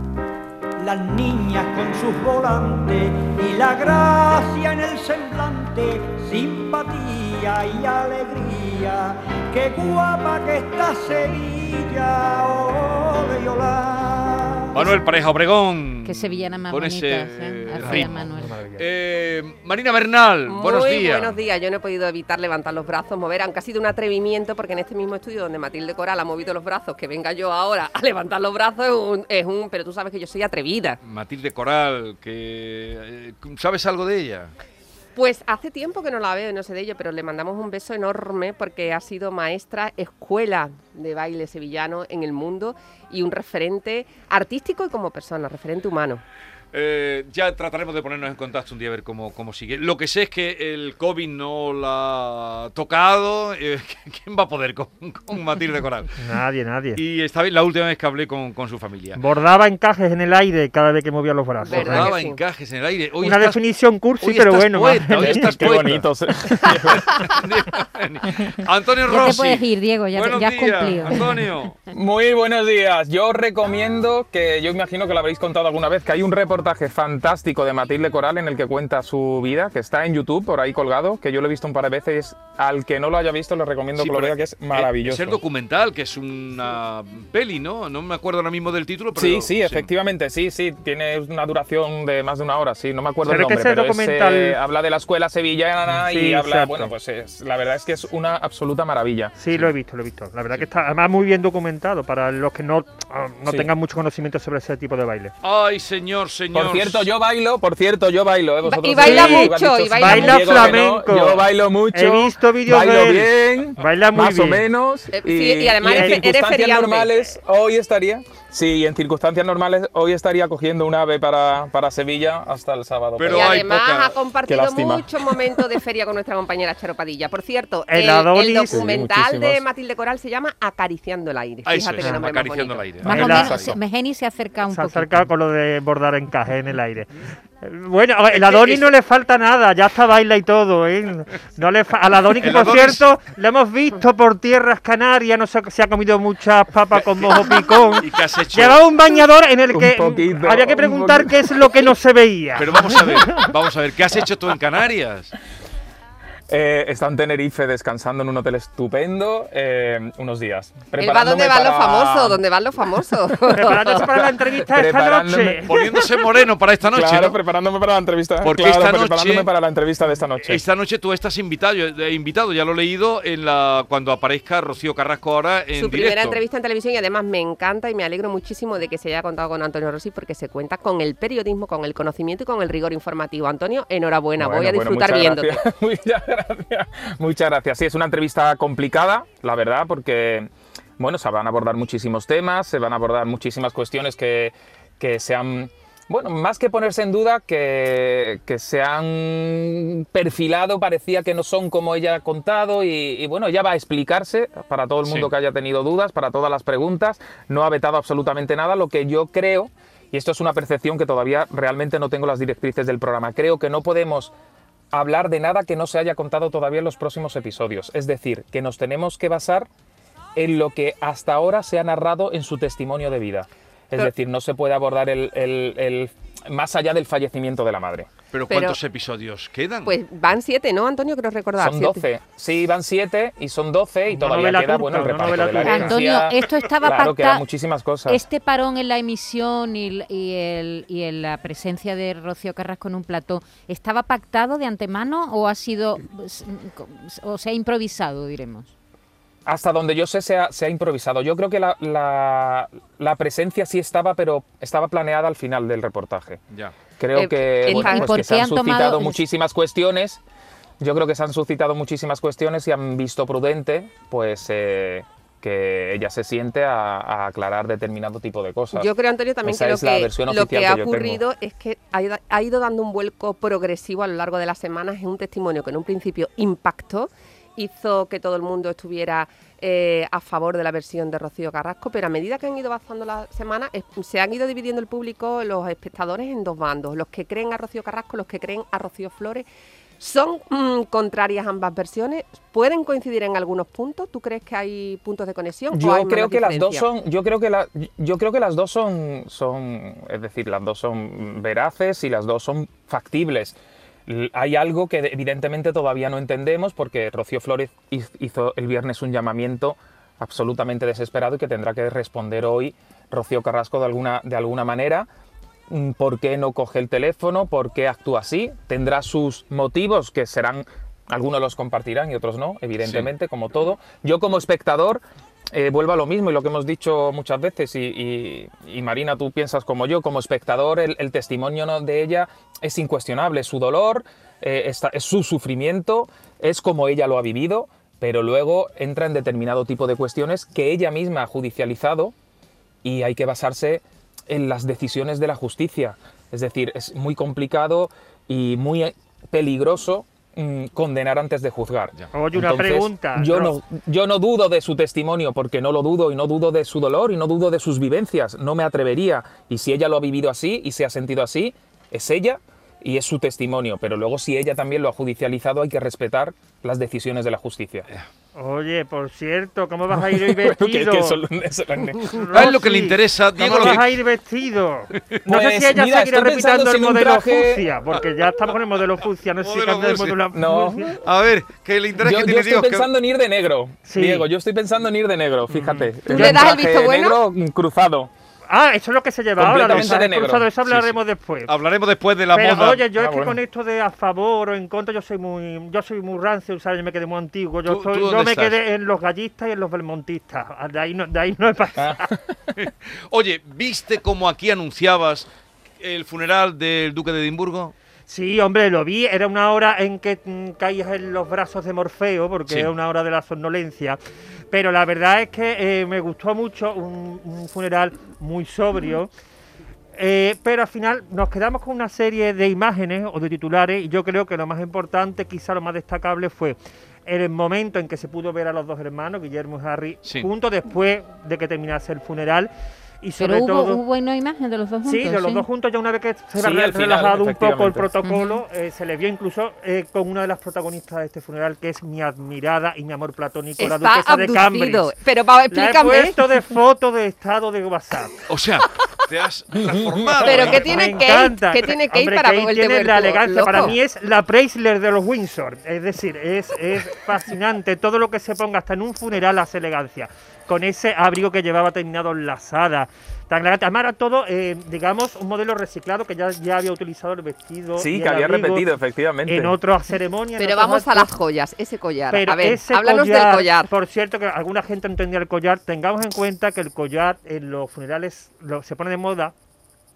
Las niñas con sus volantes y la gracia en el semblante, simpatía y alegría. Qué guapa que está Sevilla, oh, ole y olá. Manuel Pareja Obregón. Qué sevillana más con bonita. ese, ¿eh? eh, Así ritmo. es, Manuel. Eh, Marina Bernal, buenos Muy días. buenos días. Yo no he podido evitar levantar los brazos, mover, aunque ha sido un atrevimiento, porque en este mismo estudio donde Matilde Coral ha movido los brazos, que venga yo ahora a levantar los brazos es un. Es un pero tú sabes que yo soy atrevida. Matilde Coral, que eh, ¿sabes algo de ella? Pues hace tiempo que no la veo y no sé de ello, pero le mandamos un beso enorme porque ha sido maestra escuela de baile sevillano en el mundo y un referente artístico y como persona, referente humano. Eh, ya trataremos de ponernos en contacto un día a ver cómo, cómo sigue. Lo que sé es que el COVID no la ha tocado. eh, ¿Quién va a poder con, con Matilde Coral? Nadie, nadie. Y esta vez la última vez que hablé con, con su familia. Bordaba encajes en el aire cada vez que movía los brazos. Verdad ¿eh? Bordaba que sí. encajes en el aire. Hoy Una estás- definición cursi, hoy pero estás bueno. poeta, más- hoy estás Qué poeta. bonito. eh. se- Antonio Ya te Rossi. puedes ir, Diego, ya te- Buenos ya has días, cumplido. Antonio. Eh, Muy buenos días. Yo os recomiendo que, yo imagino que lo habréis contado alguna vez, que hay un reportaje fantástico de Matilde Coral en el que cuenta su vida, que está en YouTube por ahí colgado, que yo lo he visto un par de veces. Al que no lo haya visto, le recomiendo Sí, que lo pero eh, vea, que es Es maravilloso. el documental, que es una peli, ¿no? No me acuerdo ahora mismo del título, pero. Sí, sí, efectivamente, sí, sí. Tiene una duración de más de una hora, sí. No me acuerdo Se el ve que nombre, ese pero es, documental- eh, habla de la escuela sevillana Sí, y habla, exacto. bueno, pues es- la verdad es que es una absoluta maravilla. Sí, lo he visto, lo he visto. La verdad que está además muy bien documentado para los que no, ah, no Sí. tengan mucho conocimiento sobre ese tipo de baile. Ay, señor, señor. Por cierto, yo bailo, por cierto, yo bailo. ¿eh? Vosotros y baila habéis mucho, dicho y baila Diego mucho. que no, flamenco. yo bailo mucho. He visto vídeos Bailo de él. bien. Baila muy más o bien. menos. Eh, sí, y además eres- en eres circunstancias feriante. normales hoy estaría. Sí, en circunstancias normales hoy estaría cogiendo un ave para, para Sevilla hasta el sábado. Pero y hay además poca- ha Qué compartido lástima. muchos momentos de feria con nuestra compañera Charo Padilla. Por cierto, El el, el Adonis. documental Sí, de muchísimas. Matilde Coral se llama Acariciando el aire. Ahí Fíjate se- que nombre más acariciando el bonito. aire. Más o Baila- menos, se- Mejeni se acerca Ah, un Se poco. acerca con lo de bordar encajes en el aire. Eh, Bueno, a ver, el Adonis no le falta nada, ya está baila y todo, ¿eh? No le fa- al Adonis, que El por Adonis- cierto, lo hemos visto por tierras canarias, no sé, se ha comido muchas papas con mojo ¿Y picón. qué has hecho? Llevaba un bañador en el Un que poquito, había que un preguntar poquito. qué es lo que no se veía. Pero vamos a ver, vamos a ver, ¿qué has hecho tú en Canarias? Eh, está en Tenerife descansando en un hotel estupendo eh, unos días. Él va donde Preparándome van los para- famosos, donde van los famosos. Preparándose para la entrevista esta Preparándome. noche. Poniéndose moreno para esta noche. Claro, ¿no? preparándome para la entrevista. Porque claro, esta preparándome noche- para la entrevista de esta noche. Esta noche tú estás invitado, eh, invitado, ya lo he leído en la cuando aparezca Rocío Carrasco ahora en Su directo. primera entrevista en televisión y además me encanta y me alegro muchísimo de que se haya contado con Antonio Rossi porque se cuenta con el periodismo, con el conocimiento y con el rigor informativo. Antonio, enhorabuena, voy a Bueno, bueno, disfrutar muchas viéndote. gracias, muchas gracias. Muchas gracias. Sí, es una entrevista complicada, la verdad, porque bueno, se van a abordar muchísimos temas, se van a abordar muchísimas cuestiones que, que se han bueno, más que ponerse en duda, que, que se han perfilado, parecía que no son como ella ha contado y, y bueno, ya va a explicarse para todo el mundo Sí. que haya tenido dudas, para todas las preguntas, no ha vetado absolutamente nada, lo que yo creo, y esto es una percepción que todavía realmente no tengo las directrices del programa, creo que no podemos hablar de nada que no se haya contado todavía en los próximos episodios, es decir, que nos tenemos que basar en lo que hasta ahora se ha narrado en su testimonio de vida. Es Pero- decir, no se puede abordar el, el- el- más allá del fallecimiento de la madre. Pero Pero- ¿cuántos episodios quedan? Pues van siete, ¿no, Antonio? Creo recordar. son siete. 12. Sí, van 7 y son 12 y Una todavía novela queda turca, bueno el una reparto novela de la turca. herencia. Antonio, esto estaba Claro, quedan pactado. muchísimas cosas. Este parón en la emisión y, l- y el- y en la presencia de Rocío Carrasco en un plató, ¿estaba pactado de antemano o ha sido s- o se ha improvisado, diremos? Hasta donde yo sé se ha, se ha improvisado. Yo creo que la, la- la presencia sí estaba, pero estaba planeada al final del reportaje. Ya. Creo Eh, que, ¿y bueno, por pues que qué se han han tomado suscitado el- muchísimas cuestiones. Yo creo que se han suscitado muchísimas cuestiones y han visto prudente, pues eh, que ella se siente a, a aclarar determinado tipo de cosas. Yo creo, Antonio, también Esa creo es la que versión lo que oficial ha que yo ocurrido es que ha ido, ha ido dando un vuelco progresivo a lo largo de las semanas. Es un testimonio que en un principio impactó, hizo que todo el mundo estuviera eh, a favor de la versión de Rocío Carrasco, pero a medida que han ido avanzando las semanas, es- se han ido dividiendo el público, los espectadores, en dos bandos. Los que creen a Rocío Carrasco, los que creen a Rocío Flores. Son mm, contrarias ambas versiones, pueden coincidir en algunos puntos. ¿Tú crees que hay puntos de conexión? o hay Yo más creo que las dos diferencias? son, yo creo que la- yo creo que las dos son, son, es decir, las dos son veraces y las dos son factibles. L- Hay algo que evidentemente todavía no entendemos porque Rocío Flores hiz- hizo el viernes un llamamiento absolutamente desesperado y que tendrá que responder hoy Rocío Carrasco de alguna, de alguna manera. Mm, por qué no coge el teléfono, por qué actúa así. Tendrá sus motivos que serán, algunos los compartirán y otros no, evidentemente, como todo. Yo como espectador eh, vuelvo a lo mismo y lo que hemos dicho muchas veces y, y- y, Marina, tú piensas como yo, como espectador el, el testimonio ¿no? de ella es incuestionable, es su dolor, eh, está- es su sufrimiento, es como ella lo ha vivido. Pero luego entra en determinado tipo de cuestiones que ella misma ha judicializado y hay que basarse en las decisiones de la justicia. Es decir, es muy complicado y muy eh, peligroso mm, condenar antes de juzgar. Ya. Oye, una Entonces, pregunta. Yo Ro- no, yo no dudo de su testimonio, porque no lo dudo, y no dudo de su dolor, y no dudo de sus vivencias. No me atrevería. Y si ella lo ha vivido así y se ha sentido así, es ella y es su testimonio. Pero luego, si ella también lo ha judicializado, hay que respetar las decisiones de la justicia. Oye, por cierto, ¿cómo vas a ir hoy Que- que vestido? eso lo- eso lo- Ah, es lo que le interesa, ¿Cómo Diego, lo vas que- a ir vestido? No sé Pues, si ella mira, seguirá estoy repitiendo pensando el si en un modelo traje- fucsia, porque ya estamos con el modelo fucsia, no sé si Modelo cambia el fucsia. modelo No. fucsia. A ver, que le interesa Yo, que yo tiene estoy Diego. que- pensando en ir de negro, Sí. Diego. Yo estoy pensando en ir de negro, fíjate. ¿Tú Es le un das el traje visto bueno? negro mm, cruzado. Ah, eso es lo que se lleva ahora, los Completamente trajes de negro. cruzados, eso Sí, sí. hablaremos después. Hablaremos después de la Pero moda. oye, yo Ah, es que bueno. con esto de a favor o en contra, yo soy muy, yo soy muy rancio, ¿sabes? Yo me quedé muy antiguo. Yo, ¿Tú- soy- tú yo dónde me estás? quedé en los gallistas y en los belmontistas. Ah, De ahí no, de ahí no he pasado. Oye, ¿viste cómo aquí anunciabas el funeral del duque de Edimburgo? Sí, hombre, lo vi. Era una hora en que mm, caías en los brazos de Morfeo, porque Sí. era una hora de la somnolencia. Pero la verdad es que eh, me gustó mucho un, un funeral muy sobrio. Eh, pero al final nos quedamos con una serie de imágenes o de titulares y yo creo que lo más importante, quizá lo más destacable fue el momento en que se pudo ver a los dos hermanos, Guillermo y Harry, Sí. juntos después de que terminase el funeral y sobre Pero hubo, todo... hubo una imagen de los dos juntos. Sí, de los dos juntos, ya una vez que se Sí, ha al final, relajado un poco el efectivamente. protocolo, eh, se les vio incluso eh, con una de las protagonistas de este funeral, que es mi admirada y mi amor platónico, la Está duquesa de abducido. Cambridge. Pero va, La he explícame. puesto de foto de estado de WhatsApp. O sea, te has transformado. Pero ¿eh? que tiene Me Kate, encanta. que tiene Kate Hombre, para Kate volverte tiene la vuelto elegancia. loco. Para mí es la Preisler de los Windsor. Es decir, es, es fascinante. Todo lo que se ponga hasta en un funeral hace elegancia. Con ese abrigo que llevaba terminado lazada. Tan elegante. Además era todo, eh, digamos, un modelo reciclado que ya, ya había utilizado el vestido. y Sí, el que había abrigo repetido, efectivamente. En otras ceremonias. en Pero otros vamos a actos. las joyas, ese collar. Pero a ver, ese Pues háblanos del collar. Por cierto, que alguna gente no entendía el collar. Tengamos en cuenta que el collar en los funerales lo- se pone de moda